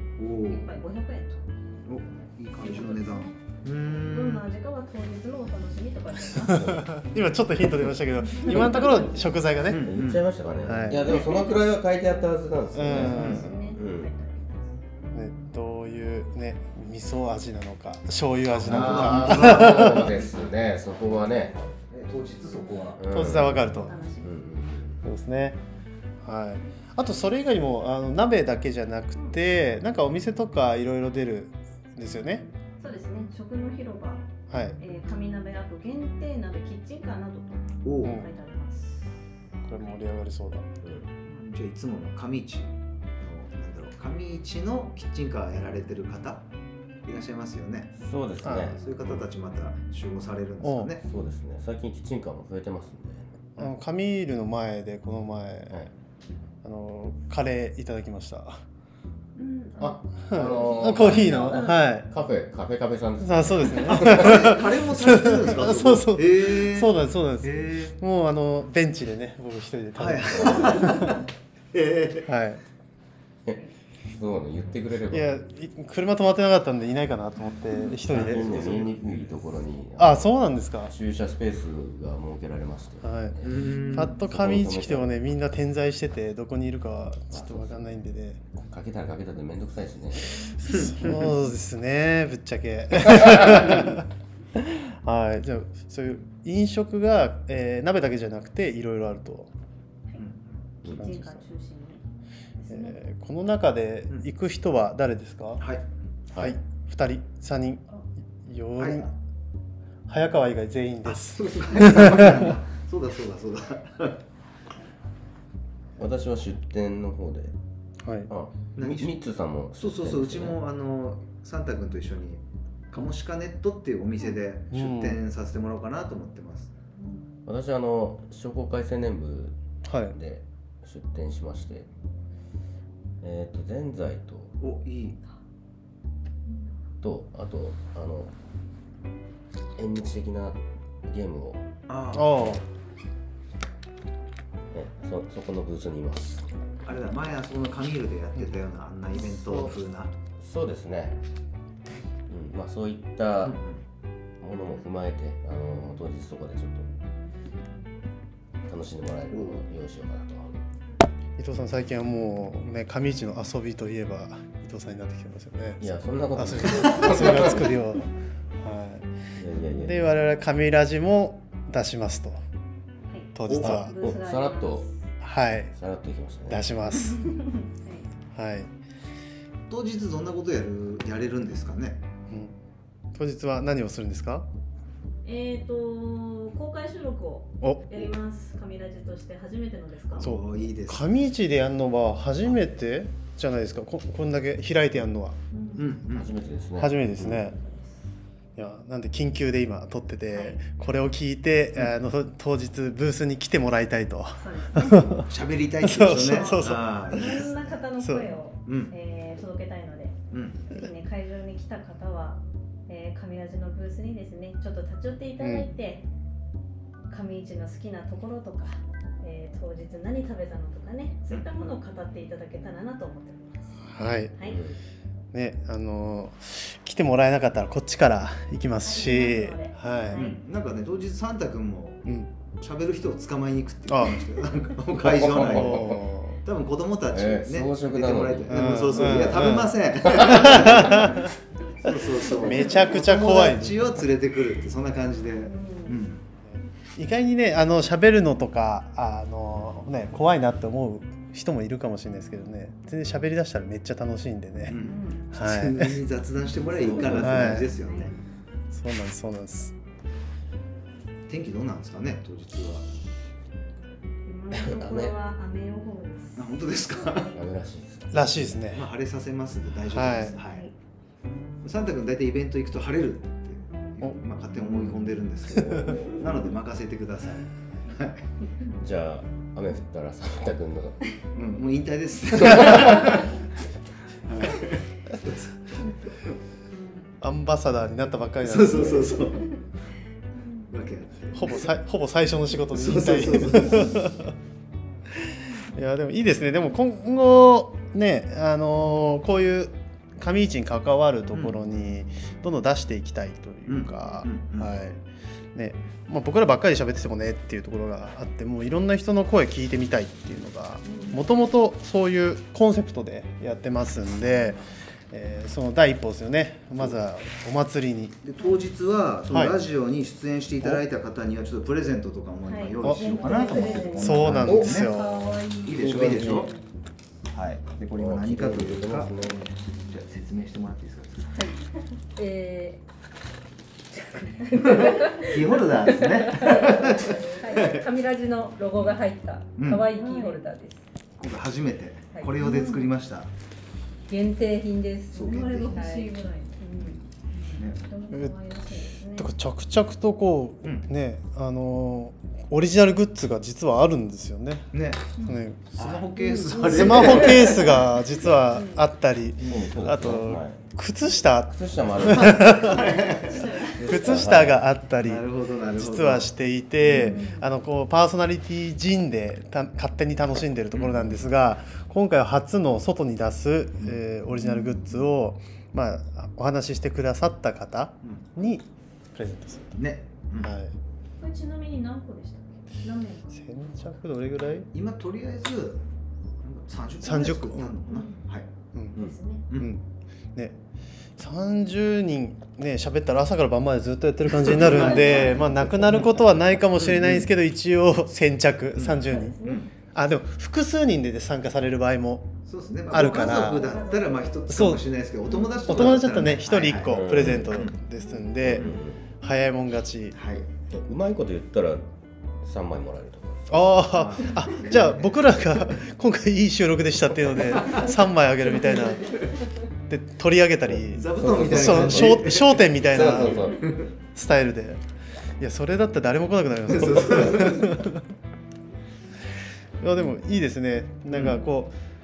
すおが、お一杯500円と。いい感じの値段。うー。どんなん味かは当日のお楽しみと書いてあ ります。今ちょっとヒント出ましたけど、今のところ食材がうね。ん言っちゃいましたかね、はいい、やでもそのくらいは書いてあったはずなんですようね、んですね。う書んいてねどういうね、味噌味なのか、醤油味なのか。ああそうですねそこはね、え当日そこは。うん当日はわかるあとり。ます。楽しうみ。んそうですね。はい。あとそれ以外にもあの鍋だけじゃなくて、なんかお店とかいろいろ出るんですよね。そうですね。食の広場、はい。えー、紙鍋あと限定鍋キッチンカーなどとおお。うん書いてあります。これ盛り上がりそうだ。うんうんじゃあいつもの上市上市のキッチンカーやられてる方いらっしゃいますよねそうですはいねそういう方たちまた集合されるんですよねそうですね最近キッチンカーも増えてますんで、あのカミールの前でこの前、はいあのカレーいただきました。うんああのーコーヒーの、うんはカフェカフェカフェさんですい。あそうですね。カレーもされてるんですか そうそうえー、そううなんですそうなんです。えもうあのベンチでね僕一人ー、で食はいべえて、はい。そうね言ってくれればいやい車止まってなかったんでいないかなと思って一人で。みんな見にくいところにあそうなんですか。駐車スペースが設けられまして、はい。ー、うーんパッと上市来てもねみんな点在しててどこにいるかはちょっとわかんないんでねかけたらかけたで面倒くさいしねそうですねぶっちゃけはいじゃあそういう飲食が、えー鍋だけじゃなくていろいろあると、キッチンカー中心にですね。えーこの中で行く人は誰ですか、はいはい2人3人4は人、い早川以外全員であすそうそうそうだそうだそうだ私は出店の方ではいあ何ミミッツーさんもそうそうそううちもあのサンタ君と一緒にカモシカネットっていうお店で出店させてもらおうかなと思ってます、私あの商工会青年部はいで出店しましてえっ、とぜんざいとおいいとあとあの縁日的なゲームを、あああね、そそこのブースにいますあれだ前あそこのカミールでやってたようなあんなイベント風なそうですね、うんまあ、そういったうんものも踏まえてあの当日そこでちょっと楽しんでもらえるものを用意しようかなとあ伊藤さん最近はもうね上市の遊びといえば伊藤さんになってきてますよねいやそんなこと遊ないび遊びが作るようはいやいやいやで我々カミラジも出しますとはい当日はおさらっとはいさらっといきましたね出しますはい、当日どんなことやるやれるんですかねうん当日は何をするんですかえっと公開収録をおやります。カミラジとして初めてのですか。そうおいいです上市でやるのは初めてじゃないですかここんだけ開いてやるのはう。うんうんん初めてですね初めてですね、いやなんで緊急で今撮ってて、はいこれを聞いて、あの当日ブースに来てもらいたいとそう ですね。喋りたいってことねそうそうそうああいいいでろんすな方の声を、うんえー、届けたいので、うんぜひね会場に来た方は、えー、カミラジのブースにですね、ちょっと立ち寄っていただいて、上市の好きなところとか、えー、当日何食べたのとかね、そういったものを語っていただけたらなと思っております。はいはい。ねあの来てもらえなかったらこっちから行きますしありますうはんなんかね当日サンタ君もい、うん、喋る人を捕まえに行くって言ってましたよなんか会場内でおー多分子供たちね、ええ装飾出なてものらいにたい、うん、そうそう、うんいやうん食べません、 そうそうそうめちゃくちゃ怖い友達を連れてくるってそんな感じで、う。うんん、意外にねあの喋るのとかあの、ね、怖いなって思う人もいるかもしれないですけどね全然喋りだしたらめっちゃ楽しいんでうね、ん、はいそう普通に雑談してもらえばいいかなって感じですよね、なんですそうなんです天気どうなんですかね当日は今のところは雨予報です。あ本当ですかダメらしいですらしいですねまあ晴れさせますんで大丈夫です、はいサンタ君大体イベント行くと晴れるって、おまあ、勝手に思い込んでるんですけ どなので任せてください、じゃあ雨降ったらサンタ君のうん、もう引退 です、はいアンバサダーになったばっかりなんそうでそうそうそう。わけあってほぼさいほぼ最初の仕事でそ引うそうそう退そう。いやでもいいですねでも今後ねあのーこういう上市に関わるところにどんどん出していきたいというか、うんうんうんはいねまあ、僕らばっかり喋っててもねっていうところがあってもういろんな人の声聞いてみたいっていうのがもともとそういうコンセプトでやってますんで、えーその第一歩ですよねまずはお祭りにで当日はそはのいラジオに出演していただいた方にはちょっとプレゼントとかも今用意しようかなと思ってはいて。そうなんですよかわいい。いいでしょいいでしょ。はい。でこれ今何かというか綺麗に入れてますねじゃあ説明してもらっていいですか。え キーホルダーですね。はい、紙ラジのロゴが入った可愛いキーホルダーです。今回初めてはいこれ用で作りました。限定品です。そう我限々定が品欲しいぐらい。ねうん。とても可愛らしいですねだ。から着々とこう、うんねあのーオリジナルグッズが実はあるんですよね。ねねスマホケースあれスマホケースが実はあったり、そうあとはい靴下靴下もある。靴下があったり。なるほどなるほど実はしていて、あのこうパーソナリティ陣でた勝手に楽しんでるところなんですが、今回は初の外に出す、えーオリジナルグッズを、まあ、お話ししてくださった方にプレゼントするね、うんと、はい、これちなみに何個でしたっけ何名か先着どれぐらい、今とりあえずなんか30 30個ぐらい作ったのかなはいうんうんですね。ううんんね、30人ね喋ったら朝から晩までずっとやってる感じになるんでまあなくなることはないかもしれないんですけど一応先着30そう人ですうね。んあでも複数人でで参加される場合もそうですね、まあるからご家族だったらまあ一つかもしれないですけどお友達おとか友だっ達だったらね1人はい1個はいプレゼントですんでうん早いもん勝ちはい、はい、うまいこと言ったら三枚もらえるとか。あーあじゃあ僕らが今回いい収録でしたっていうので3枚あげるみたいなで取り上げたり座布団みたいなその感じ商商店みたいなそうそうそう。スタイルでいやそれだったら誰も来なくなりますよそうそういやでもいいですねなんかこ